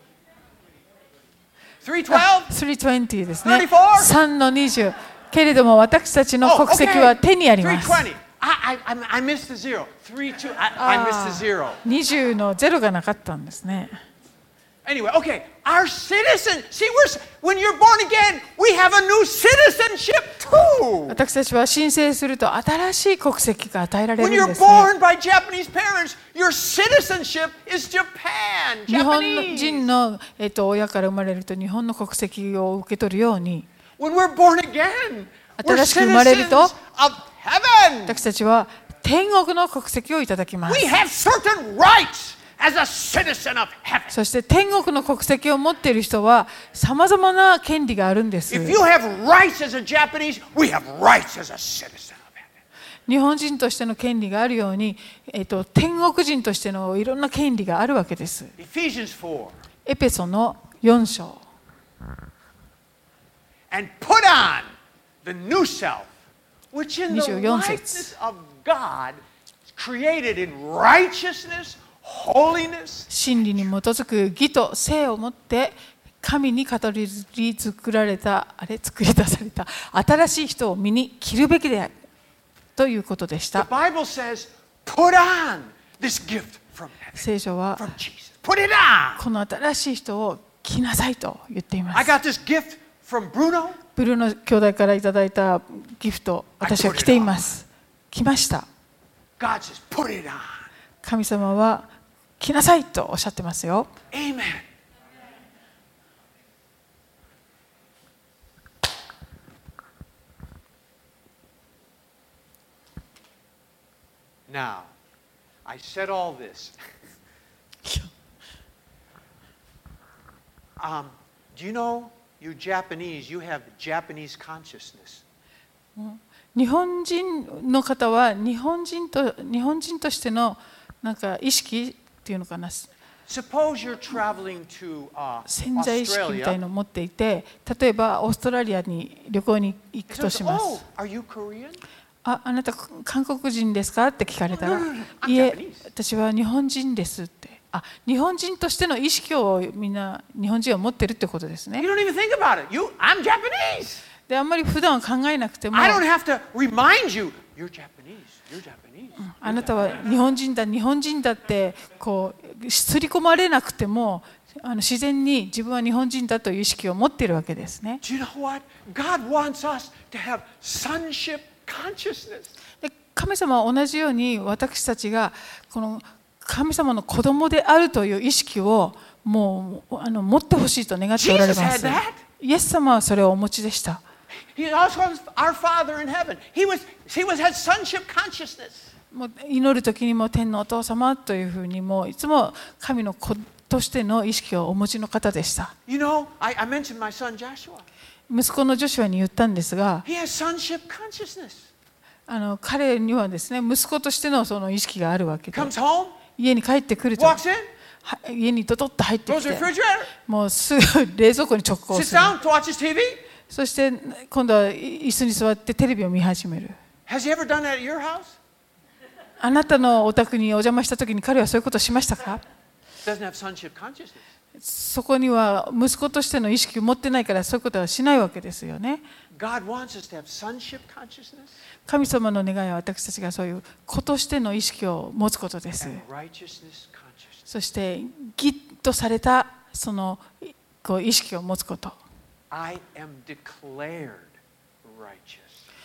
312? 320ですね。 34 3の20。けれども私たち Oh, の国籍は天にあります。 320. I, I, I- I missed the zero. 3 2. I, Ah. I missed the zero. 20のゼロがなかったんですね。 Anyway, okay. Our citizen. See, we're, s- when you're born again, we have a new citizenship too. 私たちは申請すると新しい国籍が与えられる When ん you're です、ね。 born by Japanese parents, your citizenship is Japan. 日本 Japanese. 人の、えっと親から生まれると日本の国籍を受け取るように When we're born again, we're 新しく生まれる citizens と of heaven. 私たちは天国の国籍をいただきます We have certain rights as a citizen of heaven. そして天国の国籍を持っている人はさまざまな権利があるんです If you have rights as a Japanese, we have rights as a citizen of heaven. 日本人としての権利があるように、えっと天国人としてのいろんな権利があるわけです Ephesians 4. エペソの4章 And put on the new self, which in the 24節。 likeness of God is created in righteousness, holiness, 真理に基づく義と性をもって神に語り作られたあれ作り出された新しい人を身に着るべきであるということでし The た Bible says, put on this gift from heaven, 聖書は from Jesus. Put it on. この新しい人を着なさいと言っていま I す got this gift from Bruno. ブルーの兄弟からいただいたギフト私は着ています着ました God says, put it on. 神様は着なさいとおっしゃってますよ Amen. Now, I said all this. Um, do you know, you Japanese, you have Japanese consciousness. 日本人の方は日本人と日本人としてのなんか意識っていうのかな Suppose you're traveling to uh, 潜在意識みたい Australia. のを持っていて例えばオーストラリアに旅行に行く So と it's, します oh,。are you Korean? ああなた韓国人ですかって聞かれたらうんうんうん「いえ I'm Japanese. 私は日本人です」ってあ日本人としての意識をみんな日本人は持ってるってことです You ね don't even think about it. You, I'm Japanese. であんまり普段は考えなくても I don't あ have to remind you, you're Japanese. You're Japanese. なたは日本人だ日本人だってこうすり込まれなくてもあの自然に自分は日本人だという意識を持っているわけですね Do you know what? God wants us to have sonship consciousness. で神様は同じように私たちがこの神様の子供であるという意識をもうあの持ってほしいと願っておられま Jesus す had that. イエス様はそれをお持ちでした He also is our Father in heaven. He was he was had sonship consciousness. もう祈る時にも天のお父様というふうにもういつも神の子としての意識をお持ちの方でした You know, I, I mentioned my son Joshua. 息子のジョシュアに言ったんですが He has sonship consciousness. あの彼にはですね息子としてのその意識があるわけで Comes home, 家に帰ってくると walks in, は家にドドッと入って goes き to the て refrigerator, もうすぐ冷蔵庫に直行 sits する down, watches TV. そして今度はい椅子に座ってテレビを見始める Has he ever done that at your house? あなたのお宅にお邪魔した時に彼はそういうことをしましたか Doesn't have sonship consciousness. そこには息子としての意識を持ってないからそういうことはしないわけですよね God wants us to have sonship consciousness 神様の願いは私たちがそういう子としての意識を持つことです and righteousness consciousness. そしてギッとされたそのこう意識を持つこと I am declared righteous,